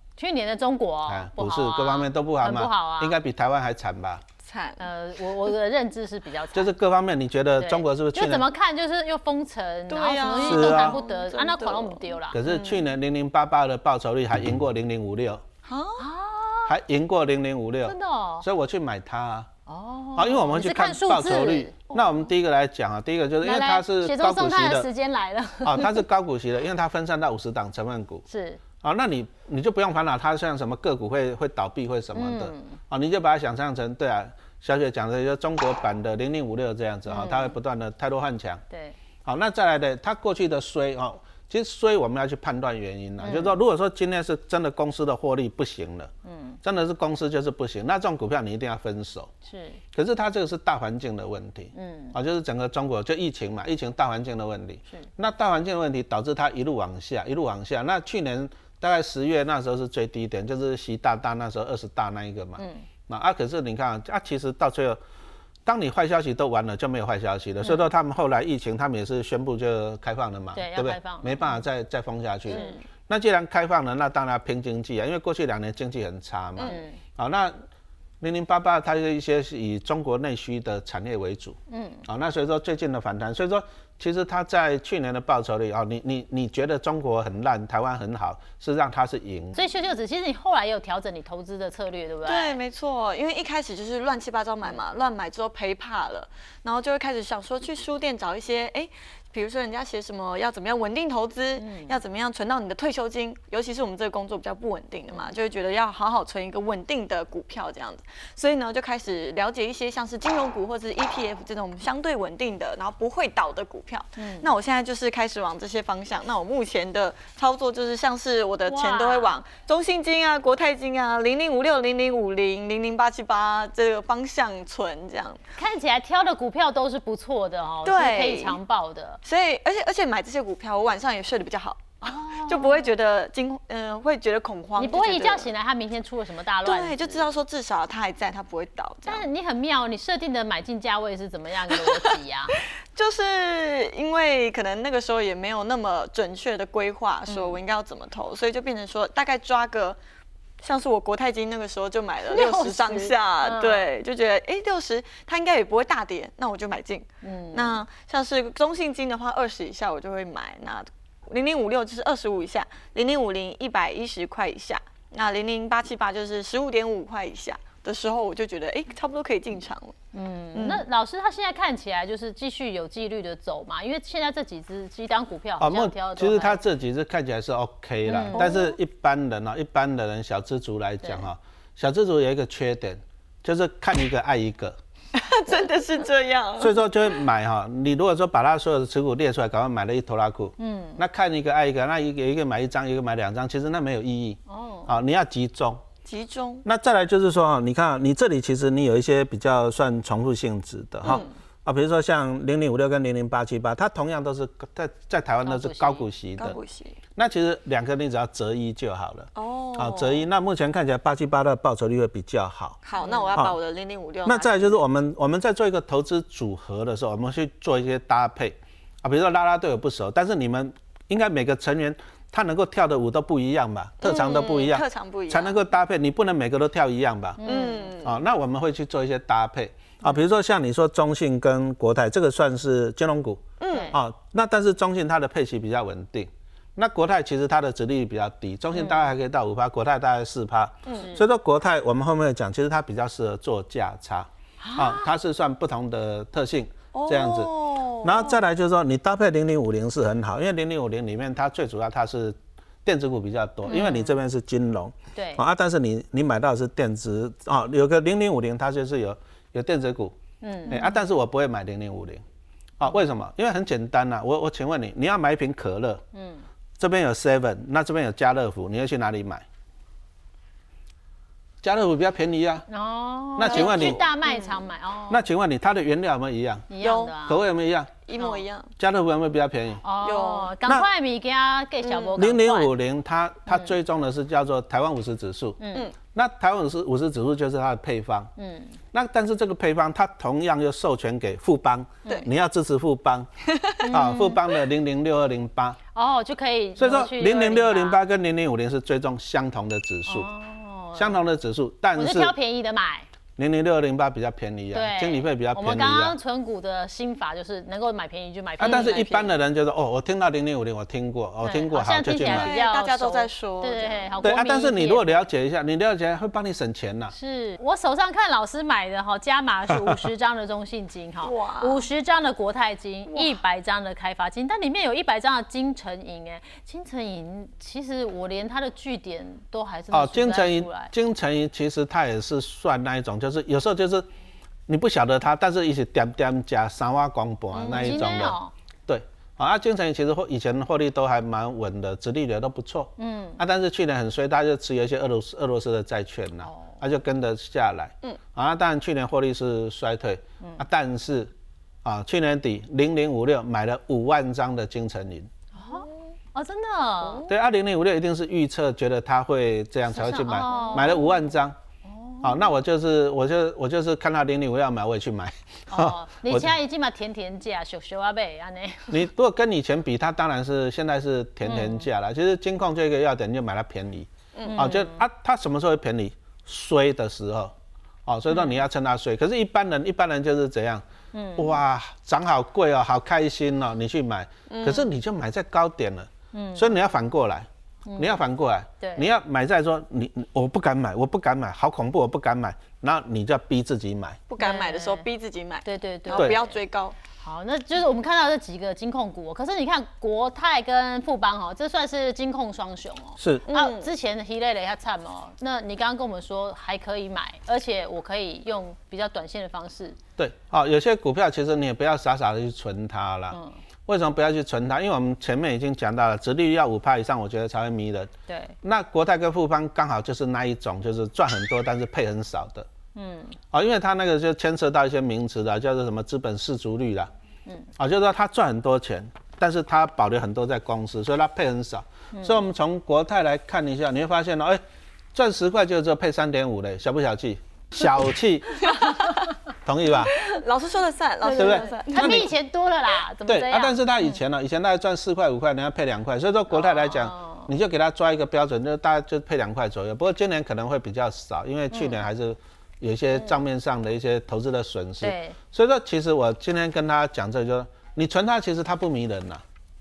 去年的中国哎股不市好啊各方面都不好很嘛，不好啊。应该比台湾还惨吧？惨，呃，我我的认知是比较就惨。是各方面，你觉得对中国是不是去就怎年？么看，就是又封城，对然啊后什么东西是都啊谈不得，真啊，那的恐龙不丢啦。可是去年零零八八的报酬率还赢过零零五六，哦还赢过零零五六哦真，的哦，所以我去买它啊。哦，好，因为我们你去是看看数报字酬率。那我们第一个来讲啊，第一个就是因为来来它是雪高中送股息炭的的时间来了，啊，它是高股息的，因为它分散到五十档成分股是啊，那你你就不用烦恼它像什么个股会会倒闭会什么嗯的啊，你就把它想象成对啊，小雪讲的就是中国版的零零五六这样子嗯啊，它会不断的太多换强。对，好，那再来的它过去的衰啊，其实衰我们要去判断原因了，就是说如果说今天是真的公司的获利不行了，嗯，真的是公司就是不行，那这种股票你一定要分手。是可是它这个是大环境的问题，嗯嗯，啊，就是整个中国就疫情嘛，疫情大环境的问题。是那大环境的问题导致它一路往下，一路往下。那去年大概十月那时候是最低点，就是习大大那时候二十大那一个嘛，嗯，那啊，可是你看啊啊，其实到最后。当你坏消息都完了，就没有坏消息了。所以说，他们后来疫情，他们也是宣布就开放了嘛，嗯对要不对开放？嗯没办法再再封下去。那既然开放了，那当然要拼经济啊，因为过去两年经济很差嘛。嗯好，那零零八八它是一些是以中国内需的产业为主，嗯，好、那所以说最近的反弹，所以说其实它在去年的报酬率啊、哦，你你你觉得中国很烂，台湾很好，事实上它是赢，所以秀秀子，其实你后来也有调整你投资的策略，对不对？对，没错，因为一开始就是乱七八糟买嘛，乱买之后赔怕了，然后就会开始想说去书店找一些，哎，比如说人家写什么要怎么样稳定投资，要怎么样存到你的退休金，尤其是我们这个工作比较不稳定的嘛，就会觉得要好好存一个稳定的股票这样子，所以呢就开始了解一些像是金融股或者是 ETF 这种相对稳定的，然后不会倒的股票。那我现在就是开始往这些方向，那我目前的操作就是像是我的钱都会往。中信金啊、国泰金啊、零零五六、零零五零、零零八七八这个方向存这样。看起来挑的股票都是不错的哦，对是可以长报的。所以，而且而且买这些股票，我晚上也睡得比较好， 就不会觉得惊，嗯、会觉得恐慌。你不会就一觉得觉醒来，它明天出了什么大乱子？对，就知道说至少它还在，它不会倒这但是样。你很妙，你设定的买进价位是怎么样一个逻辑啊呀？就是因为可能那个时候也没有那么准确的规划，说我应该要怎么投，所以就变成说大概抓个。像是我国泰金那个时候就买了 六十60上下，嗯对，就觉得哎六十它应该也不会大跌，那我就买进。嗯，那像是中信金的话，二十以下我就会买。那零零五六就是二十五以下，零零五零一百一十块以下，那零零八七八就是十五点五块以下的时候，我就觉得哎、诶差不多可以进场了。嗯那老师他现在看起来就是继续有纪律的走嘛，因为现在这几只几档股票好像挑的哦其实它这几只看起来是 OK 啦，哦但是一般人啊，一般的人小资族来讲啊，小资族有一个缺点，就是看一个爱一个。 真的是这样，所以说就会买哈。你如果说把它所有的持股列出来，赶快买了一头拉股，嗯，那看一个爱一个，那一个一个买一张，一个买两张，其实那没有意义哦哦。啊，你要集中。集中那再来就是说哈，你看啊你这里其实你有一些比较算重复性质的哈。啊，比如说像零零五六跟零零八七八，它同样都是在在台湾都是高高股股息高的。股息那其实两个你只要择一就好了。哦啊，择一。那目前看起来八七八的报酬率会比较好。好，那我要把我的零零五六那再来就是我们我们在做一个投资组合的时候，我们去做一些搭配啊，比如说啦啦队我不熟，但是你们应该每个成员他能够跳的舞都不一样吧，特长都不一样，嗯特长不一样才能够搭配，你不能每个都跳一样吧？嗯啊，那我们会去做一些搭配。啊，比如说像你说中信跟国泰，这个算是金融股嗯，啊。那但是中信它的配息比较稳定，那国泰其实它的殖利率比较低，中信大概还可以到五趴，国泰大概四趴。嗯，所以说国泰我们后面有讲，其实它比较适合做价差啊，它是算不同的特性这样子。哦然后再来就是说，你搭配零零五零是很好，因为零零五零里面它最主要它是电子股比较多，因为你这边是金融对，啊，但是你你买到的是电子啊，有个零零五零它就是有有电子股，嗯，哎啊，但是我不会买零零五零，啊，为什么？因为很简单呐、我我请问你，你要买一瓶可乐，嗯，这边有 Seven，那这边有家乐福，你会去哪里买？家乐福比较便宜啊，哦，那请问你去大卖场买哦，那请问你它的原料有没有一样？嗯一样的啊口，味有没有一样？一模一样。家乐福有没有比较便宜？哦有，赶快米给他给小波，嗯零零五零，它它追踪的是叫做台湾五十指数。嗯，那台湾五十五十指数就是它的配方。嗯，那但是这个配方它同样又授权给富邦，对你要支持 富邦啊，富邦的零零六二零八，哦就可以，所以说零零六二零八，跟零零五零是追踪相同的指数，哦，相同的指数，但我是是挑便宜的买。零零六二零八比较便宜啊，对，经理费比较我便们宜刚啊刚。存股的心法就是能够买便宜就买啊便，宜。但是一买便般的人就说，哦，我听到零零五零，我听过，我宜听过，好好像就听起去来买。比较对大家都熟在说对对这对，样好对国啊，民但是意你见如果了解一下，你了解会帮你省钱呐、是我手上看老师买的哈，加码是五十张的中信金哈，哇五十张的国泰金，一百张的开发金，但里面有一百张的金城银哎，金城银其实我连它的据点都还是哦，数不金城太银嗯出来，金城银其实它也是算那一种，就是有时候就是你不晓得它，但是一起点点加三万光博那一种真的，哦对。啊，啊金城银其实获以前获利都还蛮稳的，殖利率都不错。嗯。啊，但是去年很衰，它就持有一些俄罗斯俄罗斯的债券呐、哦它、就跟得下来。嗯。啊，当然去年获利是衰退，嗯啊，但是啊，去年底零零五六买了五万张的金城银。哦真的哦对，二零零五六一定是预测，觉得他会这样才会去买，哦买了五万张。好、那我就是我就我就是看到零零五要买，我也去买。哦，你 我现在已经把甜甜价小小阿贝安呢，你如果跟以前比，它当然是现在是甜甜价了。其实金控这个要点，你就买它便宜。嗯，哦，就啊，它什么时候会便宜？衰的时候，哦，所以说你要趁它衰。可是，一般人一般人就是怎样？嗯，哇，涨好贵哦，好开心哦，你去买，可是你就买在高点了。嗯，所以你要反过来，你要反过来，对你要买在说你你我不敢买，我不敢买，好恐怖，我不敢买，然后你就要逼自己买。不敢买的时候对逼自己买， 对对对然，后不要追高。好，那就是我们看到这几个金控股哦，可是你看国泰跟富邦哦，这算是金控双雄哦。是，啊，嗯之前 h e 了一下菜哦，那你刚刚跟我们说还可以买，而且我可以用比较短线的方式，对，好、有些股票其实你也不要傻傻的去存它啦。为什么不要去存它？因为我们前面已经讲到了，殖利率要五趴以上，我觉得才会迷人。对，那国泰跟富邦刚好就是那一种，就是赚很多但是配很少的。嗯，哦，因为它那个就牵涉到一些名词的，叫做什么资本市足率啦。嗯，哦，就是说它赚很多钱，但是它保留很多在公司，所以它配很少。所以我们从国泰来看一下，你会发现哦，哎、赚十块就只有配三点五嘞，小不小气？小 气，同意吧？老师说了算，老师对不说了对算。？它啊比以前多了啦，怎么这对啊样？嗯但是他以前哦呢、以前大概赚四块五块，人家配两块，所以说国泰来讲，哦你就给他抓一个标准，就大概就配两块左右。不过今年可能会比较少，因为嗯去年还是有一些账面上的一些投资的损失。对，所以说，其实我今天跟他讲这个就是说你存它其实它不迷人呐、